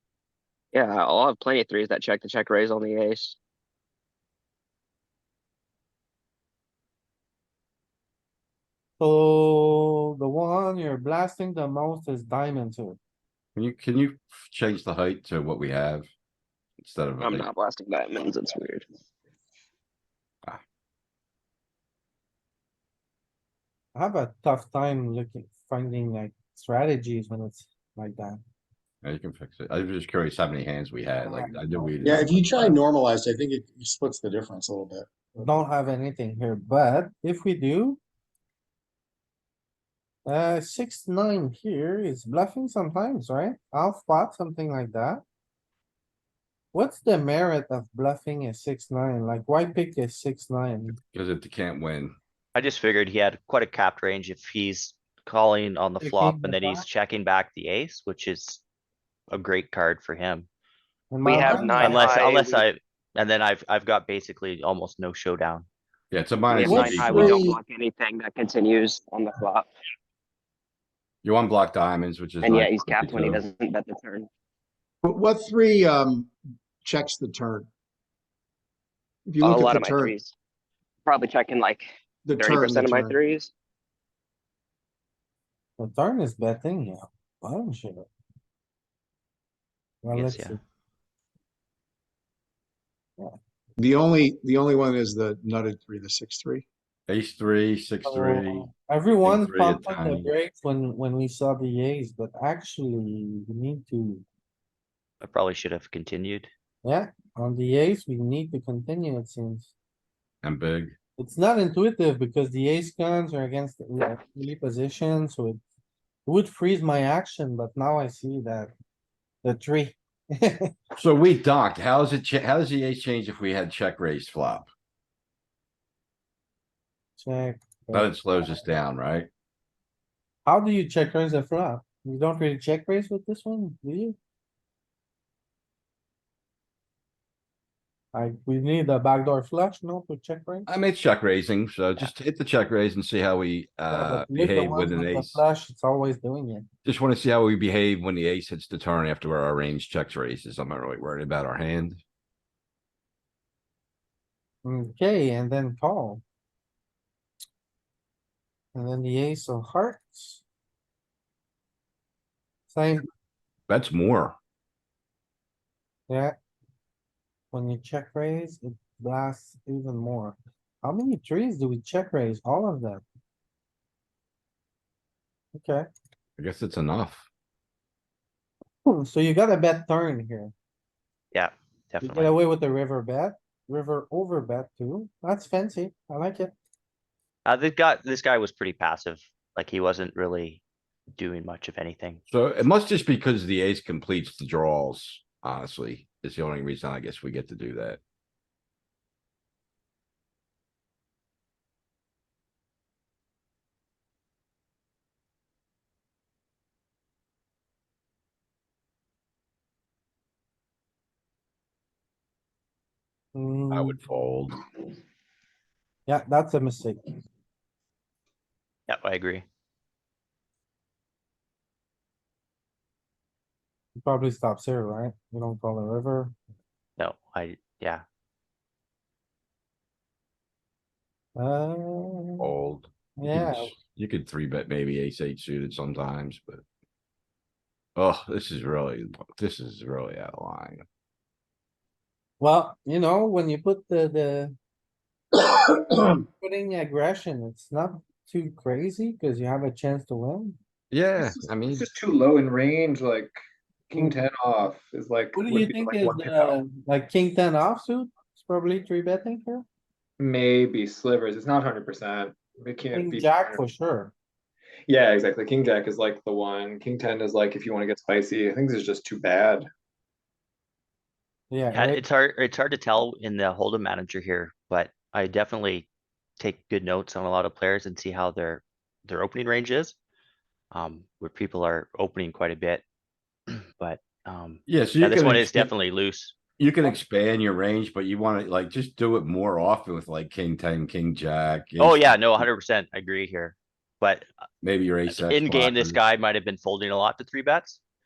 Yeah, I'll have plenty of threes that check, the check raise on the ace. So the one you're blasting the most is diamond two. Can you, can you change the height to what we have? Instead of, I'm like- not blasting diamonds, it's weird. I have a tough time looking, finding like strategies when it's like that. yeah, you can fix it. I was just curious how many hands we had, like, I knew we. didn't Yeah, have if you much, try but- normalized, I think it splits the difference a little bit. Don't have anything here, but if we do. Uh, six, nine here is bluffing sometimes, right? I'll spot something like that. What's the merit of bluffing a six, nine? Like why pick a six, nine? Cause if they can't win, I just figured he had quite a capped range if he's calling on the Checking flop the and then he's flop. checking back the ace, which is a great card for him. In We my have mind, nine Unless, high, unless we- I, and then I've, I've got basically almost no showdown. yeah, it's a We minus. have What's nine eight high, we don't equals- the- block anything that continues on the flop, You unblock diamonds, which is. and like yet he's capped when he 52. doesn't bet the turn. But what three um checks the turn? If you A look lot of at the my turn, threes. Probably checking like the thirty turn, percent the of my turn. threes. The turn is betting, yeah, bottom shit. Well, Yes, let's yeah. see. The only, the only one is the nutted three, the six, three. Ace three, six, Oh. three. So, Everyone three pumped at on the time. brakes when, when we saw the A's, but actually, we need to, I probably should have continued. yeah, on the A's, we need to continue, it seems. And big. It's not intuitive because the ace guns are against the like, melee position, so it would freeze my action, but now I see that the tree. So we docked. How's it, cha- how does the ace change if we had check raise flop? Check. But it slows us down, right? How do you check raise a flop? You don't really check raise with this one, do you? Like, we need a backdoor flush, no, to check raise? I made check raising, so just hit the check raise and see how we, Yeah, uh, but with the behave one with an the ace. Flush, it's always doing it. Just wanna see how we behave when the ace hits the turn after our range checks raises. I'm not really worried about our hand. Okay, and then call. And then the ace of hearts. Same, That's more. yeah. When you check raise, it blasts even more. How many trees do we check raise? All of them? Okay, I guess it's enough. hmm, so you got a bet turn here. Yeah, You get definitely. away with the river bet, river over bet too. That's fancy. I like it. Uh, this guy, this guy was pretty passive. Like he wasn't really doing much of anything. So it must just because the ace completes the draws, honestly, is the only reason I guess we get to do that. I Hmm. would fold. Yeah, that's a mistake. Yeah, I agree. It Probably stops here, right? We don't call the river. No, I, yeah, Uh, Fold. You can yeah, s- You could three bet maybe ace eight suited sometimes, but. Oh, this is really, this is really out of line. well, you know, when you put the, the, putting aggression, it's not too crazy because you have a chance to win. Yeah, I mean, It's just too low in range, like king ten off is like. What do would you be think like is, one pip out. uh, like king ten offsuit? It's probably three betting here. Maybe slivers, it's not hundred percent. We can't King be. jack 100%. for sure. Yeah, exactly. King jack is like the one. King ten is like if you wanna get spicy. I think this is just too bad. Yeah, Yeah, right? it's hard, it's hard to tell in the hold'em manager here, but I definitely take good notes on a lot of players and see how their, their opening range is. Um, where people are opening quite a bit, but, um, yeah, so yeah, you this can, one is ex- you- definitely loose. you can expand your range, but you wanna like just do it more often with like king ten, king jack. Oh, ace- yeah, no, hundred percent, I agree here, but uh, Maybe your ace. X in game, this blockers. guy might have been folding a lot to three bets.